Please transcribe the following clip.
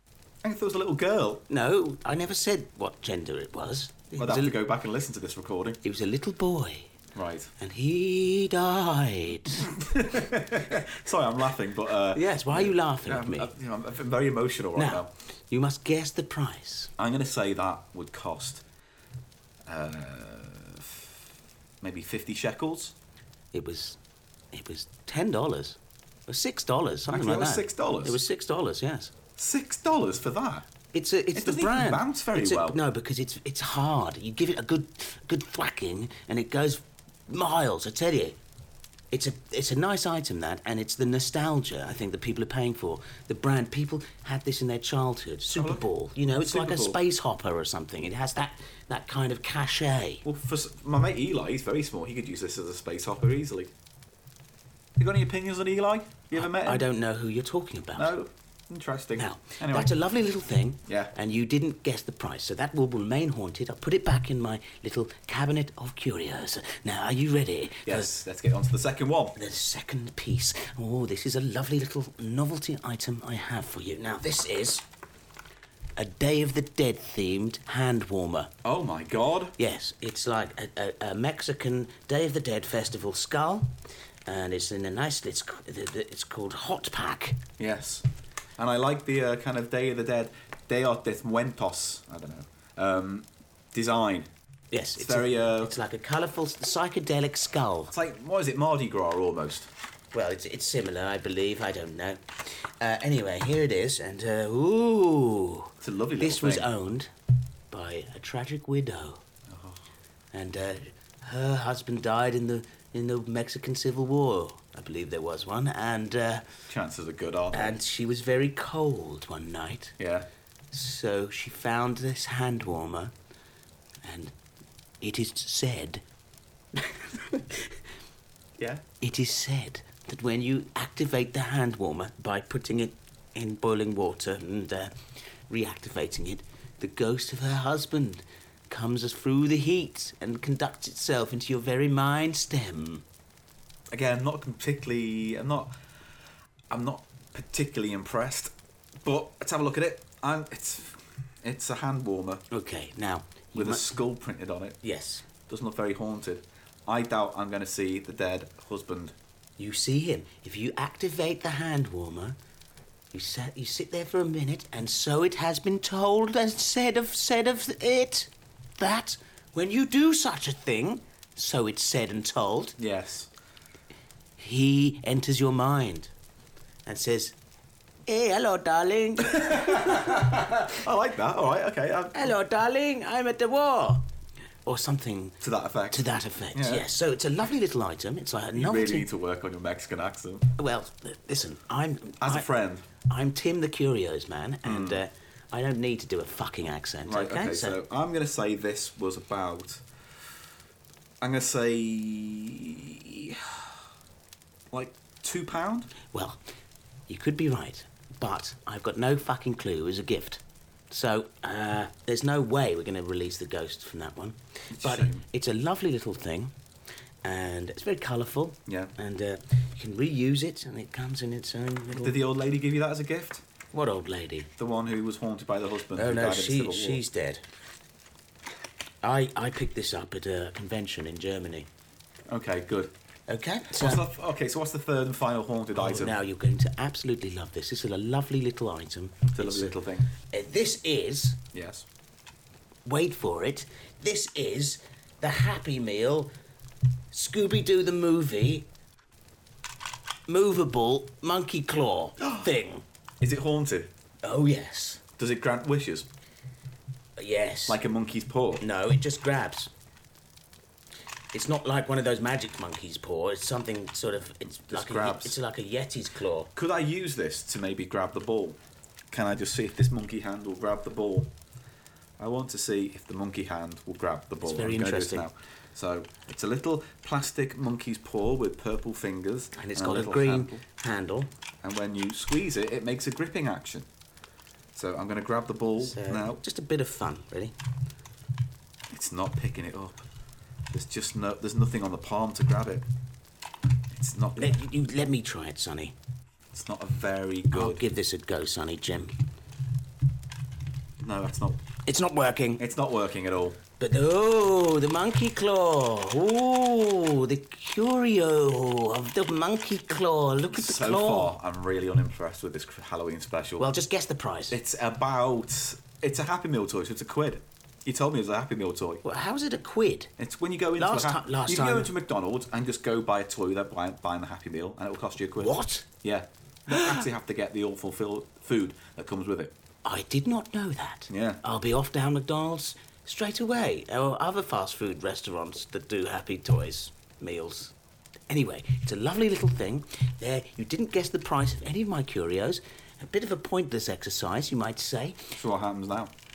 I thought it was a little girl. No, I never said what gender it was. It, I'd was, have a, to go back and listen to this recording. it was a little boy, Right. and he died. Sorry, I'm laughing, but uh, yes, why are you laughing at I'm, me? I'm, you know, I'm- I'm very emotional right now. now, you must guess the price. I'm going to say that would cost uh, f- maybe 50 shekels. It was, it was ten dollars, or six dollars, something Actually, like that was that. $6? It was six dollars. Yes. Six dollars for that? It's a, it's It the doesn't even brand. bounce very It's a- well. No, because it's it's hard. You give it a good good whacking, and it goes miles. I tell you, it's a it's a nice item that, and it's the nostalgia. I think that people are paying for the brand. People had this in their childhood. Super Oh, look. Bowl, you know, it's like a Super Bowl. space hopper or something. It has that that kind of cachet. Well, for s- my mate Eli, he's very small. He could use this as a space hopper easily. You got any opinions on Eli? You ever met him? I don't know who you're talking about. No. Interesting. Now, anyway. that's a lovely little thing. Yeah. And you didn't guess the price, so that will remain haunted. I'll put it back in my little cabinet of curios. Now, are you ready? for Yes, let's get on to the second one. The second piece. Oh, this is a lovely little novelty item I have for you. Now, this is a Day of the Dead themed hand warmer. Oh my god. Yes, it's like a, a, a Mexican Day of the Dead festival skull, and it's in a nice. It's c- the- the- it's called Hot Pack. Yes. And I like the uh, kind of Day of the Dead, Día de Muertos, I don't know, um, design. Yes, it's, very, a- uh, It's like a colourful s- psychedelic skull. It's like, what is it, Mardi Gras almost? Well, it's it's similar, I believe. I don't know. Uh, anyway, here it is, and uh, ooh, It's a lovely this little was thing. Uh-huh. owned by a tragic widow, and uh, her husband died in the in the Mexican Civil War. I believe there was one, and uh, Chances are good, aren't they? and she was very cold one night. yeah. So she found this hand warmer, and it is said, Yeah. it is said that when you activate the hand warmer by putting it in boiling water and uh, reactivating it, the ghost of her husband comes as through the heat and conducts itself into your very mind stem. Again, I'm not particularly, I'm not, I'm not particularly impressed. But let's have a look at it. i it's, it's a hand warmer Okay, now you with a mu- skull printed on it. yes, Doesn't look very haunted. I doubt I'm going to see the dead husband. You see him. If you activate the hand warmer, you sat, you sit there for a minute, and so it has been told and said of said of it that when you do such a thing, so it's said and told, Yes. he enters your mind and says, "Hey, hello, darling. I like that. All right. Okay. Um, I'm, hello, darling. I'm at the war," or something to that effect. to that effect. Yeah. Yes. So it's a lovely little item. It's like a You novelty. really need to work on your Mexican accent. Well, listen, I'm As a I- friend. Hmm. I'm Tim the Curios man, and uh, I don't need to do a fucking accent. Right, okay, okay, so, I'm going to say this was about. I'm going to say. Like £2? pound? well, you could be right, but I've got no fucking clue. As a gift, so uh, there's no way we're going to release the ghost from that one. It's a but shame. it's a lovely little thing, and it's very colourful. Yeah. and uh, you can reuse it, and it comes in its own little. Did the old lady give you that as a gift? What old lady? The one who was haunted by the husband. Oh who no, died in the Civil she War? she's dead. I I picked this up at a convention in Germany. Okay, good. Okay. So, What's the, okay, so what's the third and final haunted Oh, item? now you're going to absolutely love this. This is a lovely little item. It's a lovely little thing. Uh, this is Yes. wait for it. This is the Happy Meal, Scooby Doo the movie, movable monkey claw thing. Is it haunted? Oh yes, Does it grant wishes? yes. Like a monkey's paw? No, it just grabs. It's not like one of those magic monkeys' paw. It's something sort of. It's like grabs. A, it's like a yeti's claw. Could I use this to maybe grab the ball? Can I just see if this monkey hand will grab the ball? I want to see if the monkey hand will grab the ball. very I'm gonna do this interesting. now. So it's a little plastic monkey's paw with purple fingers, And it's got a little green handle. handle. And when you squeeze it, it makes a gripping action. So I'm going to grab the ball So Oh, now. just a bit of fun, really. It's not picking it up. There's just no. There's nothing on the palm to grab it. It's not. Let, you, let me try it, Sonny. It's not a very I'll good. give this a go, Sonny Jim. No, that's not. It's not working. It's not working at all. But oh, the monkey claw! Oh, the curio of the monkey claw! Look at the So claw. far, I'm really unimpressed with this Halloween special. Well, just guess the price. it's about it's a Happy Meal toy, so it's a quid. You told me it was a Happy Meal toy. Well, how is it a quid? It's when you go into Last a ha- ti- last you can time- go into McDonald's and just go buy a toy without buying, buying the Happy Meal, and it will cost you a quid. What? Yeah, you actually have to get the awful fil- food that comes with it. I did not know that. Yeah. I'll be off down McDonald's straight away, or other fast food restaurants that do happy toys meals. Anyway, it's a lovely little thing. There, you didn't guess the price of any of my curios. A bit of a pointless exercise, you might say. So what happens now?